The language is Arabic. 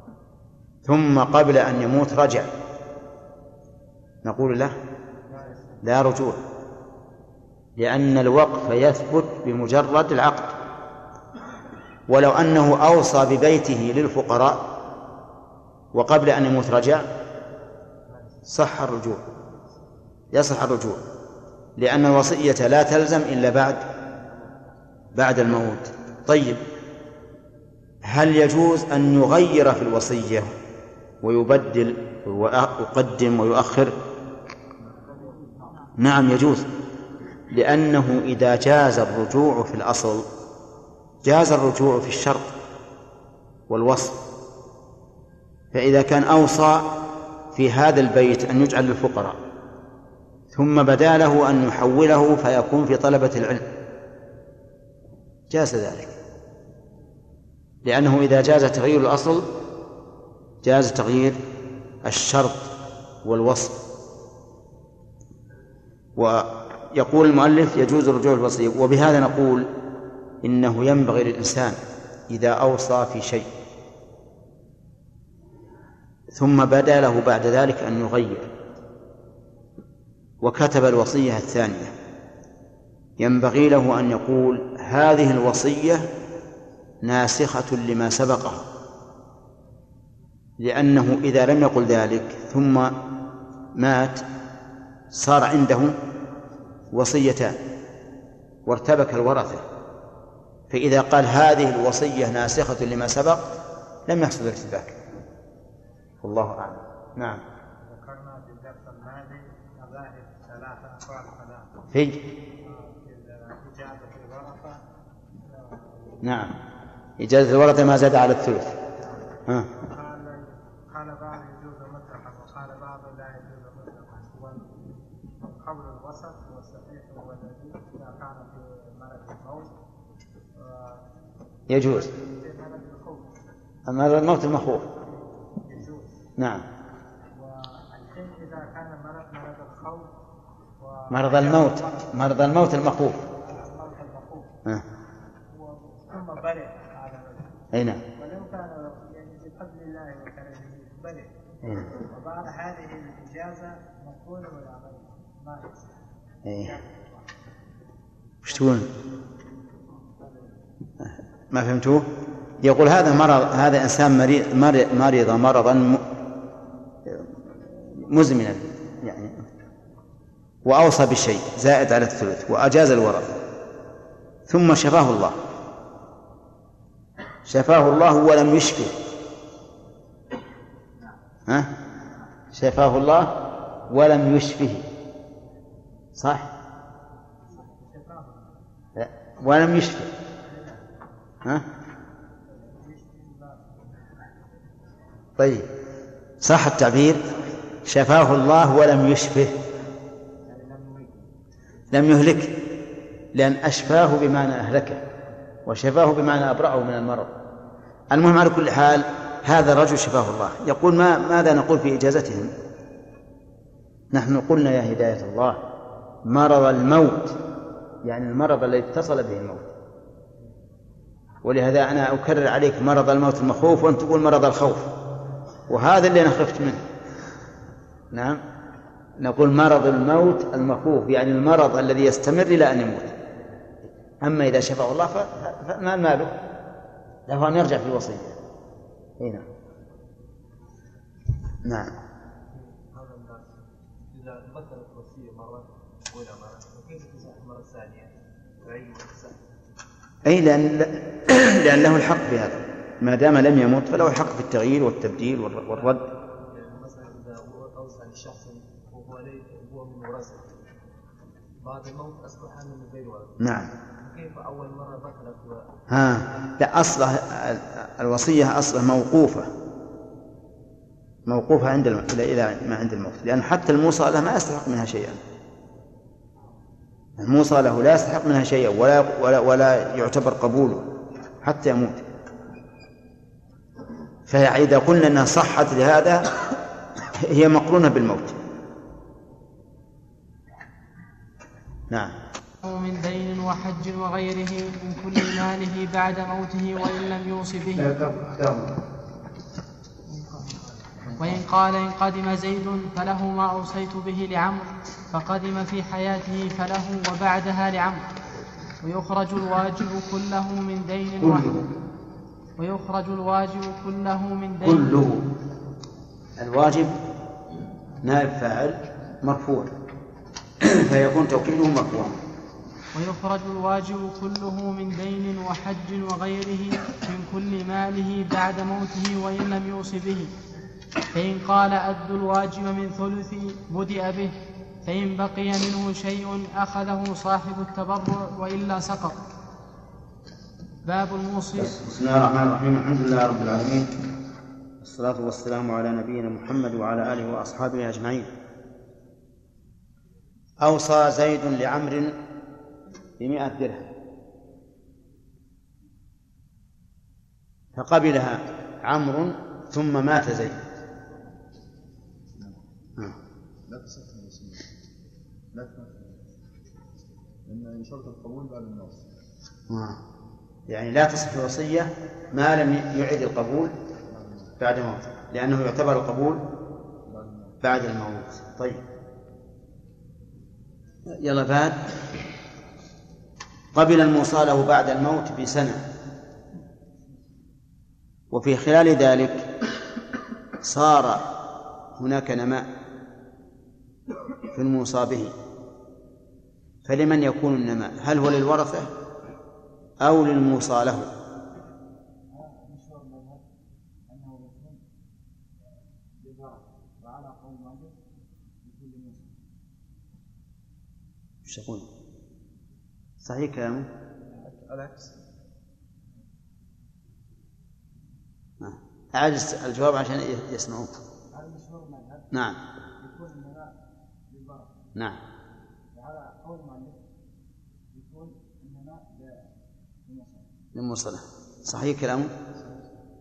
ثم قبل أن يموت رجع. نقول له لا رجوع لأن الوقف يثبت بمجرد العقد. ولو أنه أوصى ببيته للفقراء وقبل أن يموت رجع صح الرجوع يصح الرجوع. لأن الوصية لا تلزم إلا بعد بعد الموت. طيب هل يجوز أن يغير في الوصية ويبدل ويقدم ويؤخر؟ نعم يجوز لأنه إذا جاز الرجوع في الأصل جاز الرجوع في الشرط والوصف. فإذا كان أوصى في هذا البيت أن يجعل للفقراء ثم بدا له أن يحوله فيكون في طلبة العلم. جاز ذلك. لأنه إذا جاز تغيير الأصل جاز تغيير الشرط والوصف. ويقول المؤلف يجوز الرجوع الوصية وبهذا نقول إنه ينبغي للإنسان إذا أوصى في شيء. ثم بدا له بعد ذلك أن يغير. وكتب الوصية الثانية. ينبغي له أن يقول هذه الوصية ناسخة لما سبقها لأنه إذا لم يقل ذلك ثم مات صار عنده وصيتان وارتبك الورثة. فإذا قال هذه الوصية ناسخة لما سبق لم يحصل ارتباك والله أعلم. نعم ذكرنا في الدرس الماضي مذاهب ثلاثة أقوال ثلاثة في نعم. إجازة الورثة ما زاد على الثلث. ها. قال بعض يجوز. مطلقا وقال بعض لا يجوز مطلقا والقول الوسط والصحيح هو الذي إذا كان في مرض الموت يجوز مرض الموت المخوف. يجوز نعم والحين إذا كان مرض مرض الخوف و- مرض الموت مرض الموت المخوف. و- ثم برئ أي نعم ولو كان يعني بفضل الله وكرمه برئ. وبعد هذه الإجازة مقبولة ولا ما إيه. وش تقولون؟ ما فهمتوه؟ يقول هذا مرض هذا إنسان مريض مرض مرض مرضا مزمنا وأوصى بشيء زائد على الثلث وأجاز الورثه ثم شفاه الله. شفاه الله ولم يشفه. ها؟ شفاه الله ولم يشفه. صح؟ ولم يشفه. ها؟ طيب. صح التعبير. شفاه الله ولم يشفه. لم يهلكه لأن أشفاه بمعنى أهلكه وشفاه بمعنى أبرأه من المرض. المهم على كل حال هذا الرجل شفاه الله. يقول ما ماذا نقول في إجازتهم؟ نحن قلنا يا هداية الله مرض الموت يعني المرض الذي اتصل به الموت. ولهذا أنا أكرر عليك مرض الموت المخوف وأنت تقول مرض الخوف. وهذا اللي أنا خفت منه. نعم. نقول مرض الموت المخوف يعني المرض الذي يستمر إلى أن يموت. أما إذا شفاه الله فما ماله؟ له أن يرجع في الوصية هنا نعم. إذا وصية مرة تصح أي لأن لأن له الحق في هذا. ما دام لم يمت فله الحق في التغيير والتبديل والر- والرد يعني مثلا إذا هو أوصى لشخص وهو لي هو من ورثته بعد الموت أصبح من غير ورثة نعم. كيف أول مرة مثلت و... ها لا أصله الوصية أصله موقوفة. موقوفة عند الم... إلى ما عند الموت. لأن حتى الموصى له ما يستحق منها شيئا. الموصى له لا يستحق منها شيئا ولا ولا ولا يعتبر قبوله حتى يموت. فإذا قلنا أنها صحت لهذا هي مقرونة بالموت. نعم. من دين وحج وغيره من كل ماله بعد موته وإن لم يوص به. وإن قال إن قدم زيد فله ما أوصيت به لعمرو فقدم في حياته فله وبعدها لعمرو. ويخرج الواجب كله من دين واحد. ويخرج الواجب كله من دين كله. الواجب نائب فاعل مرفوع. فيكون توكيده مرفوعا ويخرج الواجب كله من دين وحج وغيره من كل ماله بعد موته وإن لم يوص به. فإن قال أد الواجب من ثلث بدأ به. فإن بقي منه شيء أخذه صاحب التبرع وإلا سقط. باب الموصي. بسم الله الرحمن الرحيم. الحمد لله رب العالمين. والصلاة والسلام على نبينا محمد وعلى آله وأصحابه أجمعين. أوصى زيد لعمر بمئة درهم. فقبلها عمرو ثم مات زيد. لا تصح الوصية لا لأن شرط القبول بعد الموت آه. يعني لا تصح الوصية ما لم يعد القبول بعد موته لأنه يعتبر القبول بعد الموت. طيب. يلا بعد. قبل الموصى له بعد الموت بسنة. وفي خلال ذلك صار هناك نماء في الموصى به. فلمن يكون النماء؟ هل هو للورثة أو للموصى له؟ إيش تقول؟ صحيح كلامه؟ العكس نعم. أعد الجواب عشان يسمعوك نعم. يكون نعم. وهذا قول مالك يكون للمصلة صحيح كلامه؟